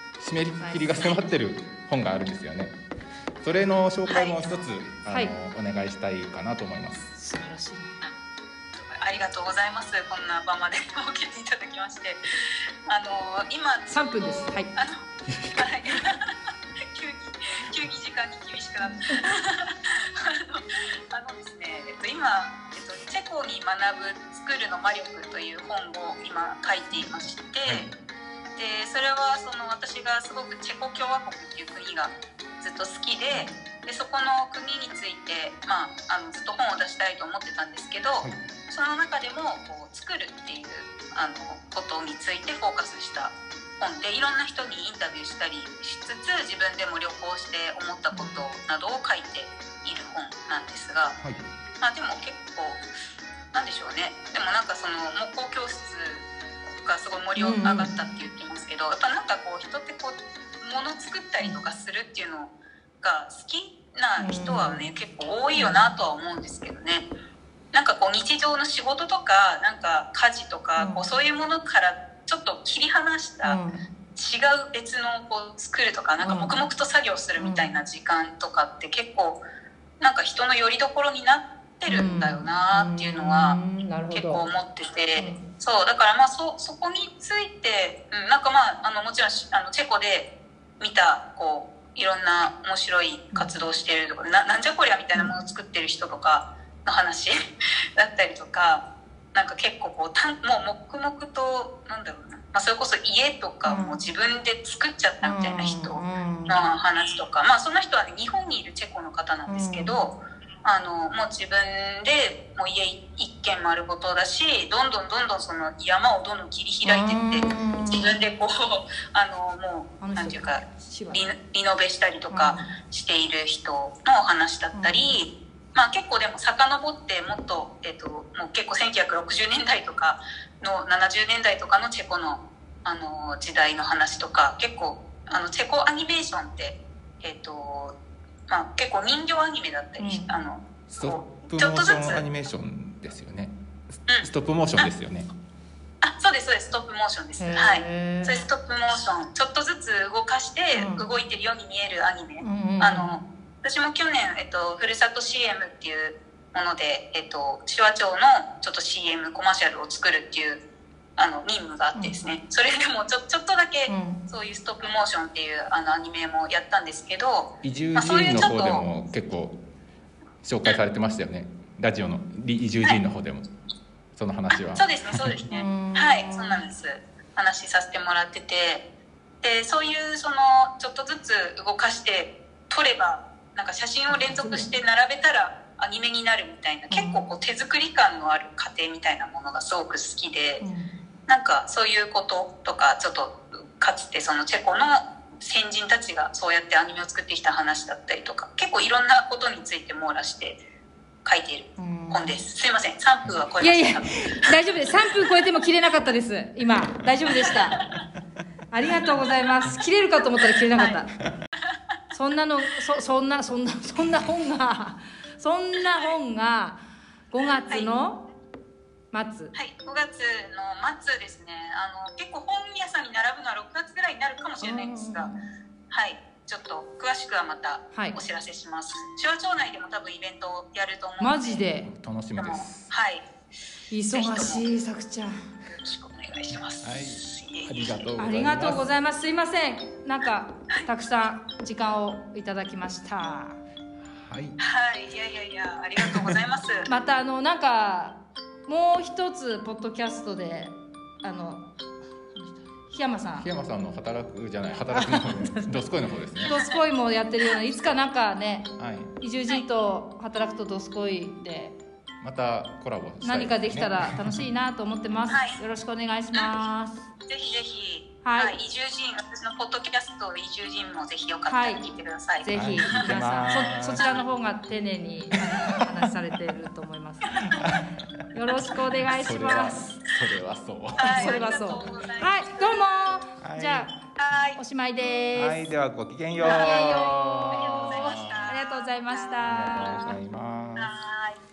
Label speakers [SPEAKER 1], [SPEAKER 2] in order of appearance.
[SPEAKER 1] 締め切りが迫ってる本があるんですよね。それの紹介も一つ、
[SPEAKER 2] はい。
[SPEAKER 1] あのお願いしたいかなと思います。
[SPEAKER 2] 素晴らしい。
[SPEAKER 3] ありがとうございます。こんな場まで設けていただきまして。あの今
[SPEAKER 2] 3分です。はい。
[SPEAKER 3] あのはいし あのあのですね、えっと、今、えっと「チェコに学ぶ作るの魔力」という本を今書いていまして、でそれはその私がすごくチェコ共和国っていう国がずっと好きででそこの国について、まあ、あのずっと本を出したいと思ってたんですけど、
[SPEAKER 1] はい。
[SPEAKER 3] その中でもこう作るっていうあのことについてフォーカスした本でいろんな人にインタビューしたりしつつ自分でも旅行して思ったことなどを書いている本なんですが、
[SPEAKER 1] はい。
[SPEAKER 3] まあ、でも結構なんでしょうね。でもなんかその木工教室がすごい盛り上がったって言ってますけど、やっぱなんかこう人ってこう物作ったりとかするっていうのが好きな人はね、結構多いよなとは思うんですけどね。なんかこう日常の仕事とかなんか家事とか、
[SPEAKER 2] うん。
[SPEAKER 3] こうそういうものからちょっと切り離した、
[SPEAKER 2] うん
[SPEAKER 3] 違う別のこう作るとかなんか黙々と作業するみたいな時間とかって結構なんか人の拠り所になってるんだよなっていうのは結構
[SPEAKER 2] ど
[SPEAKER 3] 思ってて。
[SPEAKER 2] うん。
[SPEAKER 3] そうだからまあそそこについて、うん、なんかまああのもちろんしあのチェコで見たこういろんな面白い活動してるとかななんじゃこりゃみたいなものを作ってる人とかの話 だったりとかなんか結構こうたんもう黙々となんだろうな、まあ、それこそ家とかも自分で作っちゃったみたいな人
[SPEAKER 2] うん
[SPEAKER 3] の話とか、まあその人はね日本にいるチェコの方なんですけど、あのもう自分でもう家一軒丸ごとだしどんどんどんどんその山をどんどん切り開いてって
[SPEAKER 2] うん。
[SPEAKER 3] 自分でこう あのもうなんていうかリリノベしたりとかしている人のお話だったり、まあ結構でも遡ってもっと,、えっともう結構1960年代とかの70年代とかのチェコのあの時代の話とか結構あのチェコアニメーションって、えっとまあ、結構人形アニメだったり、
[SPEAKER 2] うん。
[SPEAKER 3] あの
[SPEAKER 1] ストッ
[SPEAKER 3] こ
[SPEAKER 1] プ
[SPEAKER 3] うちょっとずつ。
[SPEAKER 1] モーションアニメーションですよね。
[SPEAKER 3] うん。
[SPEAKER 1] ストップモーションですよね。
[SPEAKER 3] あそうですそうです。ストップモーションです。はい。そういうストップモーションちょっとずつ動かして
[SPEAKER 2] うん。
[SPEAKER 3] 動いてるように見えるアニメ、
[SPEAKER 2] うんうん
[SPEAKER 3] あの私も去年、えっと、ふるさと CM っていうもので、えっと、手話町のちょっと CM コマーシャルを作るっていうあの任務があってですね、それでもちょちょっとだけ
[SPEAKER 2] うん。
[SPEAKER 3] そういうストップモーションっていうあのアニメもやったんですけど
[SPEAKER 1] 移住
[SPEAKER 3] まあそういうちょっと
[SPEAKER 1] 人の方でも結構紹介されてましたよね。ラジオの移住人の方でも、その話は。
[SPEAKER 3] そうですねそうですね。
[SPEAKER 2] うん。
[SPEAKER 3] はいそうなんです。話させてもらってて。でそういうそのちょっとずつ動かして撮ればなんか写真を連続して並べたらアニメになるみたいな結構こう手作り感のある過程みたいなものがすごく好きでなんかそういうこととかちょっとかつてそのチェコの先人たちがそうやってアニメを作ってきた話だったりとか結構いろんなことについて網羅して書いている
[SPEAKER 2] うん。
[SPEAKER 3] 本です。すいません。3分は超えました。
[SPEAKER 2] いやいや大丈夫です。3分超えても切れなかったです今。大丈夫でした。ありがとうございます。切れるかと思ったら切れなかった、そんなのそそんなそんなそんな本がそんな本が5月の末、
[SPEAKER 3] はい、5月の末ですね。あの結構本屋さんに並ぶのは6月ぐらいになるかもしれないんですがはい。ちょっと詳しくはまた
[SPEAKER 2] はい。
[SPEAKER 3] お知らせします、手話町内でも多分イベントをやると思うの
[SPEAKER 2] マジで？
[SPEAKER 1] 楽しみ
[SPEAKER 3] で
[SPEAKER 1] す。
[SPEAKER 3] はい。よ
[SPEAKER 2] 忙しいさくちゃん
[SPEAKER 3] ろしくお願いします。
[SPEAKER 1] はい。ありがとうございます。
[SPEAKER 2] ありがとうございます。すいません。なんかたくさん時間をいただきました
[SPEAKER 1] はい。
[SPEAKER 3] はいいやいやいやありがとうございます。
[SPEAKER 2] またあのなんかもう一つポッドキャストであの檜山さん。
[SPEAKER 1] 檜山さんの働くじゃない働くの方で ドスコイの方ですね。
[SPEAKER 2] ドスコイもやってるようないつかなんかね
[SPEAKER 1] はい。
[SPEAKER 2] 移住人と働くとドスコイで
[SPEAKER 1] またコラボしたいすね。
[SPEAKER 2] 何かできたら楽しいなと思ってます、
[SPEAKER 3] はい。
[SPEAKER 2] よろしくお願いします。
[SPEAKER 3] ぜひぜひ
[SPEAKER 2] はい。
[SPEAKER 3] 移住人私のポッドキャスト移住人もぜひよかったら聞いてください、
[SPEAKER 2] ぜひ
[SPEAKER 1] はい
[SPEAKER 2] 皆さんそそちらの方が丁寧にあの話されていると思います。よろしくお願いします。
[SPEAKER 1] それはそう。
[SPEAKER 3] はい
[SPEAKER 2] それはそう。はいどうも、
[SPEAKER 1] い。
[SPEAKER 2] じゃあ
[SPEAKER 3] はい
[SPEAKER 2] おしまいです。
[SPEAKER 1] はい、ではごきげんよう。
[SPEAKER 2] ごきげんよう。
[SPEAKER 3] ありがとうございました。
[SPEAKER 2] ありがとうございまし